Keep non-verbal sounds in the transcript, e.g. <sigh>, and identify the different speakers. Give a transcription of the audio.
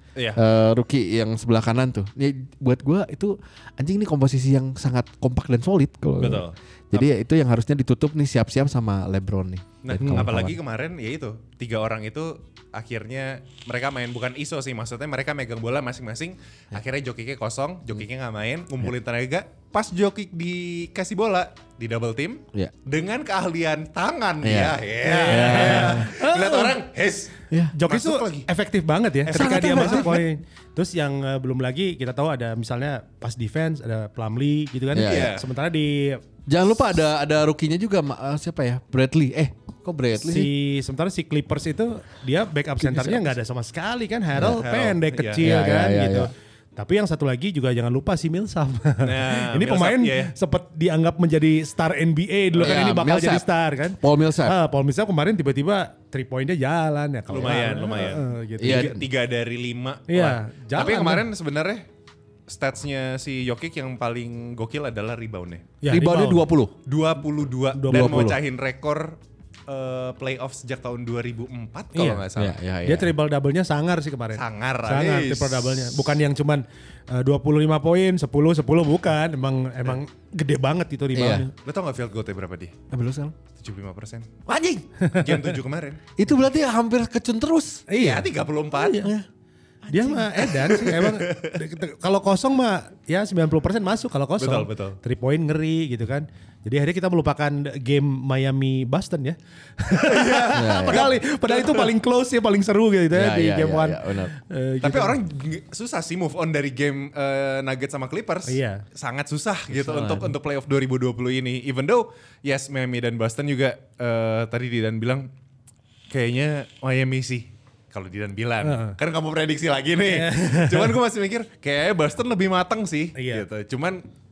Speaker 1: Iya.
Speaker 2: Eh, rookie yang sebelah kanan tuh. Ini buat gue itu anjing ini komposisi yang sangat kompak dan solid kalau.
Speaker 1: Betul.
Speaker 2: Jadi ya itu yang harusnya ditutup nih siap-siap sama LeBron nih.
Speaker 1: Nah, apalagi kemarin ya itu tiga orang itu akhirnya mereka main bukan iso sih maksudnya mereka megang bola masing-masing akhirnya jokiknya kosong jokiknya nggak main ngumpulin tenaga pas jokik dikasih bola di double team
Speaker 2: Iya.
Speaker 1: dengan keahlian tangan
Speaker 2: Iya.
Speaker 1: dia ya lihat orang hes
Speaker 2: Ya.
Speaker 3: Jokic
Speaker 1: Masuk
Speaker 3: tuh
Speaker 1: lagi.
Speaker 3: efektif banget ya ketika
Speaker 2: sangat
Speaker 3: dia masuk poin. Terus yang eh, belum lagi kita tahu ada misalnya pas defense ada Plumlee gitu kan.
Speaker 2: Iya,
Speaker 1: iya.
Speaker 3: Sementara di
Speaker 2: Jangan lupa ada ada rookie-nya juga eh, siapa ya? Bradley. Eh, kok Bradley?
Speaker 3: si sementara si Clippers itu dia backup centernya nggak ada sama sekali kan. Harold
Speaker 1: Harold,
Speaker 3: pendek
Speaker 1: iya.
Speaker 3: kecil
Speaker 2: iya,
Speaker 3: kan
Speaker 2: iya,
Speaker 3: gitu.
Speaker 2: iya.
Speaker 3: Tapi yang satu lagi juga jangan lupa si Millsap.
Speaker 1: Nah, <laughs>
Speaker 3: ini
Speaker 1: Millsap,
Speaker 3: pemain
Speaker 1: iya.
Speaker 3: sempat dianggap menjadi star NBA dulu kan
Speaker 2: Iya,
Speaker 3: ini bakal
Speaker 2: Millsap.
Speaker 3: jadi star kan.
Speaker 2: Paul Millsap.
Speaker 3: Ah, Paul Millsap kemarin tiba-tiba three pointnya jalan ya. kalau
Speaker 1: lumayan
Speaker 3: nggak,
Speaker 1: lumayan
Speaker 3: eh, gitu.
Speaker 2: Iya.
Speaker 1: tiga, tiga dari lima
Speaker 3: Iya, jalan
Speaker 1: tapi kemarin sebenarnya statsnya si Jokic yang paling gokil adalah reboundnya
Speaker 3: Ya,
Speaker 2: Reboundnya
Speaker 3: rebound.
Speaker 1: 22
Speaker 2: 20.
Speaker 1: dan
Speaker 2: 20.
Speaker 1: mecahin rekor eh, playoff sejak tahun 2004 kalau
Speaker 3: Iya.
Speaker 1: nggak salah.
Speaker 2: Iya, iya, iya.
Speaker 3: Dia triple double-nya sangar sih kemarin.
Speaker 1: Sangar,
Speaker 3: Sangar
Speaker 1: abis.
Speaker 3: triple double-nya. Bukan yang cuman eh, 25 poin, 10 10 bukan. Emang emang gede banget itu reboundnya.
Speaker 1: Lo tau gak field goalnya berapa dia?
Speaker 2: Eh, belum sekarang.
Speaker 1: 75 persen.
Speaker 2: Anjing.
Speaker 1: Game 7 kemarin. <laughs>
Speaker 2: Itu berarti hampir kecun terus.
Speaker 1: Iya,
Speaker 3: Iya.
Speaker 1: 34.
Speaker 3: Dia mah edan sih emang kalau kosong mah ya 90% masuk kalau kosong.
Speaker 1: Betul, betul.
Speaker 3: Three point ngeri gitu kan. Jadi akhirnya kita melupakan game Miami Boston ya. <laughs> padahal padahal itu paling close ya, paling seru gitu ya,
Speaker 2: Ya,
Speaker 3: di
Speaker 2: ya,
Speaker 3: game
Speaker 2: ya,
Speaker 3: one.
Speaker 2: ya, benar.
Speaker 3: Eh,
Speaker 1: Tapi
Speaker 3: gitu.
Speaker 1: orang susah sih move on dari game eh, Nuggets sama Clippers.
Speaker 3: Iya.
Speaker 1: Sangat susah gitu untuk untuk playoff 2020 ini. Even though yes Miami dan Boston juga eh, tadi Didan bilang kayaknya Miami sih. Kalau Didan bilang,
Speaker 3: Heeh.
Speaker 1: kan kamu prediksi lagi nih. <laughs> Cuman gue masih mikir kayak Boston lebih matang sih
Speaker 3: Iya.
Speaker 1: gitu. Cuman